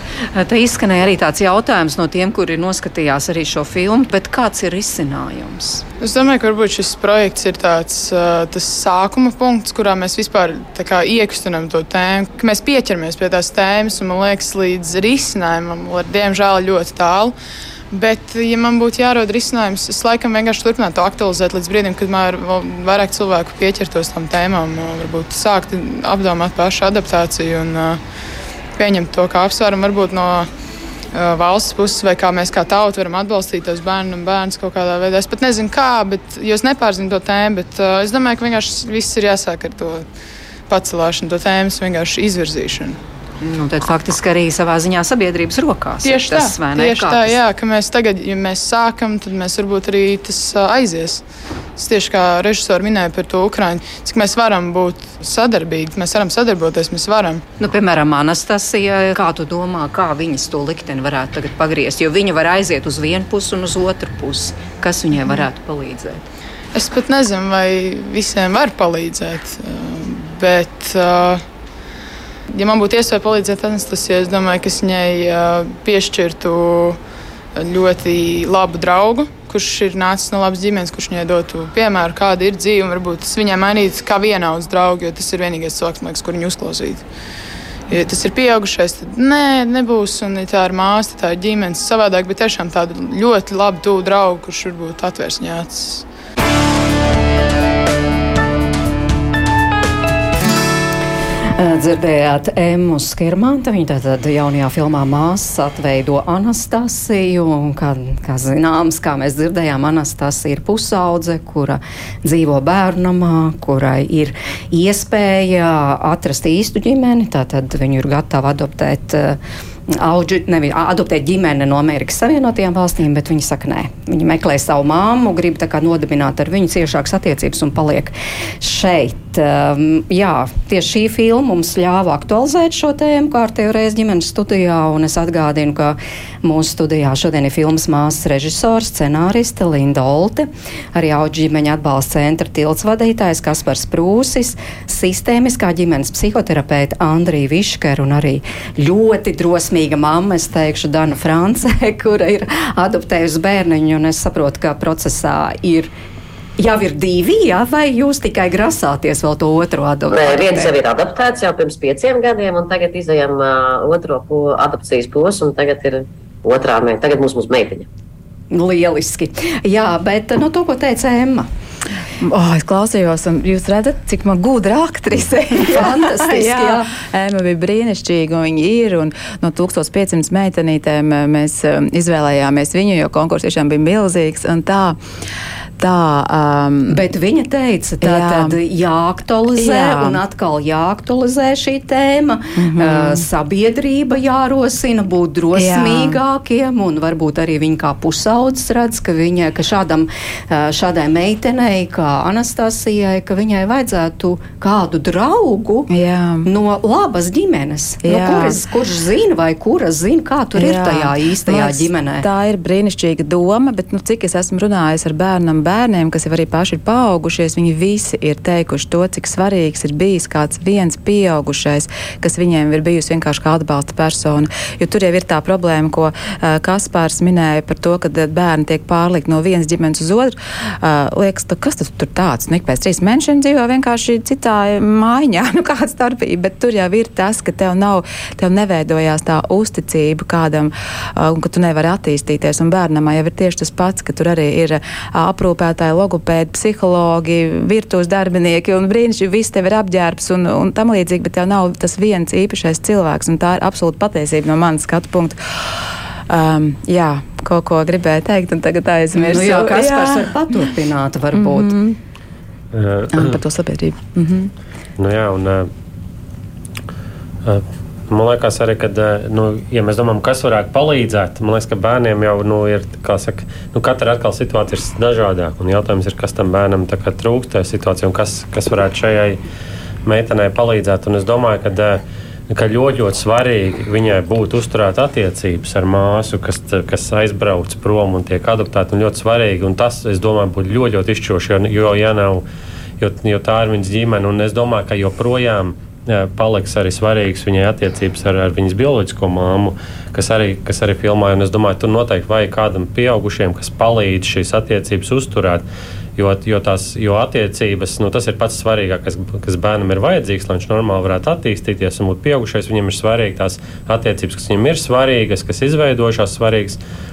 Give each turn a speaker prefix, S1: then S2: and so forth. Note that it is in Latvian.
S1: Te izskanēja arī tāds jautājums no tiem, kuri noskatījās arī šo filmu, bet kāds ir risinājums?
S2: Es domāju, ka varbūt šis projekts ir tāds tas sākuma punkts, kurā mēs vispār iekustinām to tēmu, ka mēs pieķeramies pie tās tēmas un man liekas, līdz risinājumam, diemžēl, ļoti tālu. Bet, ja man būtu jārod risinājums, es laikam vienkārši turpinātu aktualizēt līdz brīdim, kad vairāk cilvēku pieķertos tam tēmām, varbūt sākt apdomāt pašu adaptāciju un uh, pieņemt to kā apsvērumu varbūt no valsts puses, vai kā mēs kā tauta varam atbalstīt tos bērnus un bērnus kaut kādā veidā. Es pat nezinu, kā, bet jūs nepārzinu to tēmu, bet uh, es domāju, ka vienkārši viss ir jāsāk ar to pacelšanu, to tēmas vienkārši izvirzīšanu.
S1: Nu, tad faktiski arī savā ziņā sabiedrības rokās.
S2: Tieši
S1: tas,
S2: tā, tieši tā
S1: tas...
S2: jā, ka mēs tagad, ja mēs sākam, tad mēs varbūt arī tas aizies. Es tieši kā režisori minēju par to Ukraiņu, cik mēs varam būt sadarbīgi, mēs varam sadarboties, mēs varam.
S1: Nu, piemēram, Anastasija, kā tu domā, kā viņas to likteni varētu tagad pagriezt? Jo viņa var aiziet uz vienu pusi un uz otru pusi. Kas viņai varētu palīdzēt?
S2: Es pat nezinu, vai visiem var palīdzēt, bet. Ja man būtu iespēja palīdzēt Anastasijai, es domāju, ka es viņai piešķirtu ļoti labu draugu, kurš ir nācis no labas ģimenes, kurš viņai dotu piemēru, kāda ir dzīve. Varbūt tas viņai mainītu kā vienaudz draugu, jo tas ir vienīgais cilvēks, liekas, kur viņu uzklausīt. Ja tas ir pieaugušais, tad nē, nebūs. Un ja tā ir māsa, tā ir ģimenes savādāk, bet tiešām tādu ļoti labu, tuvu draugu, kurš varbūt atvērs viņai acis.
S1: Dzirdējāt Emmu Skirmantu. Viņa tātad jaunajā filmā māsas atveido Anastasiju. Kā, kā zināms, kā mēs dzirdējām, Anastasija ir pusaudze, kura dzīvo bērnamā, kurai ir iespēja atrast īstu ģimeni. Tātad viņu ir gatava adoptēt. Uh, auģi, nevi, adoptēt ģimeni no Amerikas Savienotajām valstīm, bet viņi saka, nē, viņi meklē savu māmu, grib nodibināt ar viņu ciešākas attiecības un paliek šeit. Um, jā, tieši šī filma mums ļāva aktualizēt šo tēmu kārtējo reizi ģimenes studijā, un es atgādinu, ka mūsu studijā šodien ir filmas māsas režisors, scenāriste Linda Olte, arī auģi ģimeņa atbalsta centra tilts vadītājs Kaspars Prūsis, sistēmiskā ģimenes psihoterapeita Andrija Višker un arī ļoti drosmīga veiksmīga mamma, es teikšu, Dana Francē, kura ir adoptējusi bērniņu, un es saprotu, ka procesā ir jau ir divi, jā, vai jūs tikai grasāties vēl to otru adoptēt?
S3: Nē, viens jau ir adaptēts jau pirms pieciem gadiem, un tagad izējām uh, otro po, adopcijas posmu, un tagad ir otrā meita. Tagad mums būs meitiņa.
S1: Lieliski. Jā, bet no nu, to, ko teica Emma.
S4: Oh, es klausījos, un jūs redzat, cik man gudra aktrise.
S1: Fantastiski. jā, jā.
S4: Ēma bija brīnišķīga, un viņa ir. Un no 1500 meitenītēm mēs izvēlējāmies viņu, jo konkurss tiešām bija milzīgs. Tā, tā. Um,
S1: Bet viņa teica, tā jā. tad jāaktualizē jā. un atkal jāaktualizē šī tēma. Mm -hmm. uh, sabiedrība jārosina būt drosmīgākiem, jā. un varbūt arī viņa kā pusaudzis redz, ka, viņa, ka šādam, uh, šādai meitenei, kā Anastasijai, ka viņai vajadzētu kādu draugu jā. no labas ģimenes, jā. no kuras, kurš zina vai kura zina, kā tur jā. ir tajā īstajā Lats, ģimenē.
S4: Tā ir brīnišķīga doma, bet nu, cik es esmu runājis ar bērnam, bērniem, kas jau arī paši ir paaugušies, viņi visi ir teikuši to, cik svarīgs ir bijis kāds viens pieaugušais, kas viņiem ir bijusi vienkārši kā atbalsta persona. Jo tur jau ir tā problēma, ko uh, Kaspārs minēja par to, ka bērni tiek pārlikt no vienas ģimenes uz otru. Uh, liekas, tu, kas tas tur tāds? Nu, pēc trīs mēnešiem dzīvo vienkārši citā mājiņā, nu kāda starpība, bet tur jau ir tas, ka tev nav, tev neveidojās tā uzticība kādam, uh, un ka tu nevari attīstīties, un bērnam jau ir tieši tas pats, ka tur arī ir uh, aprūpēšana aprūpētāji, logopēdi, psihologi, virtuves darbinieki un brīnišķīgi viss tev ir apģērbs un, un tam līdzīgi, bet tev nav tas viens īpašais cilvēks, un tā ir absolūta patiesība no manas skatu punkta. Um, jā, kaut ko gribēju teikt, un tagad aizmirsu.
S1: Nu, jā, kas jā. var paturpināt, varbūt. Mm -hmm.
S4: Uh, par to sabiedrību. Mm -hmm.
S5: nu, jā, un, uh, uh, Man liekas, arī, ka, eh, nu, ja mēs domājam, kas varētu palīdzēt, man liekas, ka bērniem jau nu, ir, saka, nu, katra atkal situācija ir dažādāka. Un jautājums ir, kas tam bērnam trūkst tajā situācijā un kas, kas varētu šajai meitenei palīdzēt. Un es domāju, ka, eh, ka ļoti, ļoti svarīgi viņai būtu uzturēt attiecības ar māsu, kas, kas aizbrauc prom un tiek adoptēta. Un ļoti svarīgi, un tas, es domāju, būtu ļoti, ļoti izšķiroši, jo, jo, ja nav, jo, jo tā ir viņas ģimene. Un es domāju, ka joprojām paliks arī svarīgs viņai attiecības ar, ar viņas bioloģisko māmu, kas arī, kas arī filmā. Un es domāju, tur noteikti vajag kādam pieaugušiem, kas palīdz šīs attiecības uzturēt. Jo, jo, tās, jo attiecības, nu, tas ir pats svarīgākais, kas bērnam ir vajadzīgs, lai viņš normāli varētu attīstīties un būt pieaugušais. Viņam ir svarīgi tās attiecības, kas viņam ir svarīgas, kas izveidojušās svarīgas.